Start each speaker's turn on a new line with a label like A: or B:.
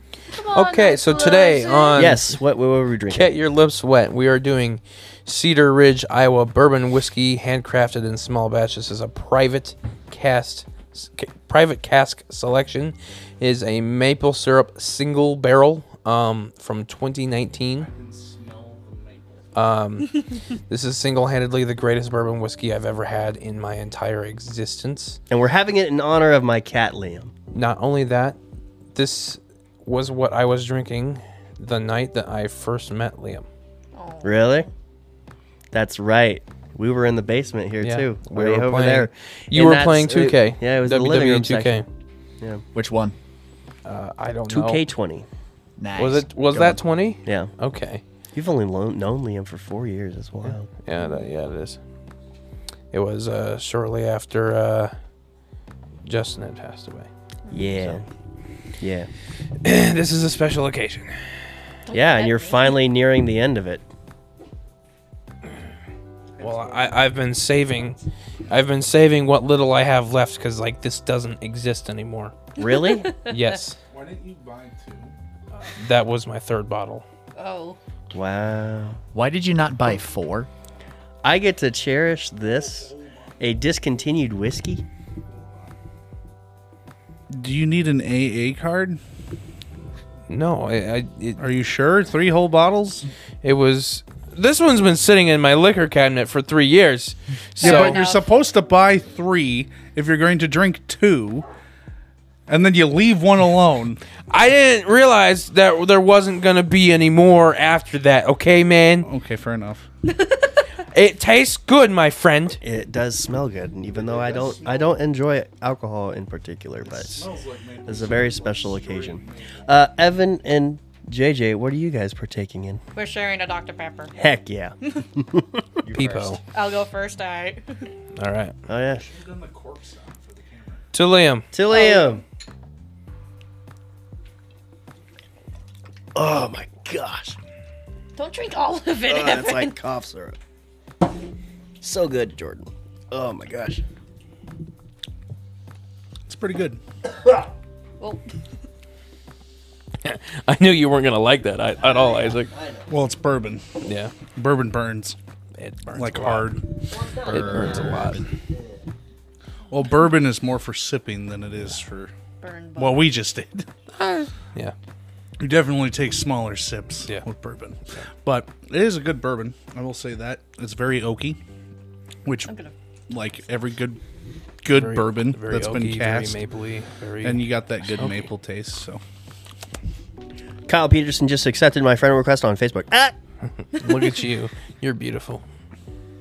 A: Okay, so today on
B: yes, what what were we drinking?
A: Get Your Lips Wet, we are doing Cedar Ridge, Iowa bourbon whiskey, handcrafted in small batches. This is a private cast, private cask selection. It Is a maple syrup single barrel um, from 2019. Um, this is single-handedly the greatest bourbon whiskey I've ever had in my entire existence.
B: And we're having it in honor of my cat Liam.
A: Not only that, this was what I was drinking the night that I first met Liam.
B: Really? That's right. We were in the basement here
A: Yeah,
B: too.
A: we
B: way
A: were
B: over
A: playing-
B: there.
A: you
B: And
A: were
B: that's-
A: playing 2K,
B: yeah, it was the living room
A: WWE 2K.
B: section. Yeah.
C: Which one?
A: Uh, I don't know.
B: 2K20.
C: Nice.
A: Was it? Was
B: Good
A: that
B: one.
A: twenty?
B: Yeah.
A: Okay.
B: You've only lo- known Liam for four years. That's wild.
A: Yeah. That, yeah. It is. It was uh, shortly after uh, Justin had passed away.
B: Yeah. Yeah.
A: this is a special occasion.
B: yeah, and you're finally nearing the end of it.
A: Well, I, I've been saving, I've been saving what little I have left because like this doesn't exist anymore.
B: Really?
A: yes.
D: Why didn't you buy two?
A: That was my third bottle.
E: Oh.
B: Wow.
C: Why did you not buy four?
B: I get to cherish this, a discontinued whiskey.
D: Do you need an AA card?
A: No, I. I it,
D: Are you sure? Three whole bottles?
A: It was. This one's been sitting in my liquor cabinet for three years. So
D: yeah, but you're supposed to buy three if you're going to drink two, and then you leave one alone.
A: I didn't realize that there wasn't gonna be any more after that. Okay, man.
D: Okay, fair enough.
A: it tastes good, my friend.
B: It does smell good, and even though I don't, I don't enjoy alcohol in particular, but it's a very special occasion. Uh, Evan and JJ, what are you guys partaking in?
E: We're sharing a Dr. Pepper.
B: Heck yeah.
A: Peepo.
E: I'll go first, alright.
A: All right.
B: Oh yeah.
A: To Liam.
B: To Liam. Oh my gosh.
E: Don't drink all of it,
B: Oh,
E: Evan.
B: that's like cough syrup. So good, Jordan. Oh my gosh.
D: It's pretty good.
E: Well,
A: I knew you weren't gonna like that I, at all, Isaac.
D: Well, it's bourbon.
A: Yeah.
D: Bourbon burns.
A: It burns
D: like
A: a lot.
D: hard.
A: It burns a lot.
D: Well, bourbon is more for sipping than it is for
E: Burn
D: what we just did.
A: yeah.
D: You definitely take smaller sips with bourbon. But it is a good bourbon. I will say that. It's very oaky, which like every good good
A: Very-
D: bourbon
A: very
D: that's been
A: oaky, very
D: cast.
A: mapley, very
D: and you got that good
A: smoky.
D: maple taste. So
B: Kyle Peterson just accepted my friend request on Facebook. Ah!
A: Look at you. You're beautiful.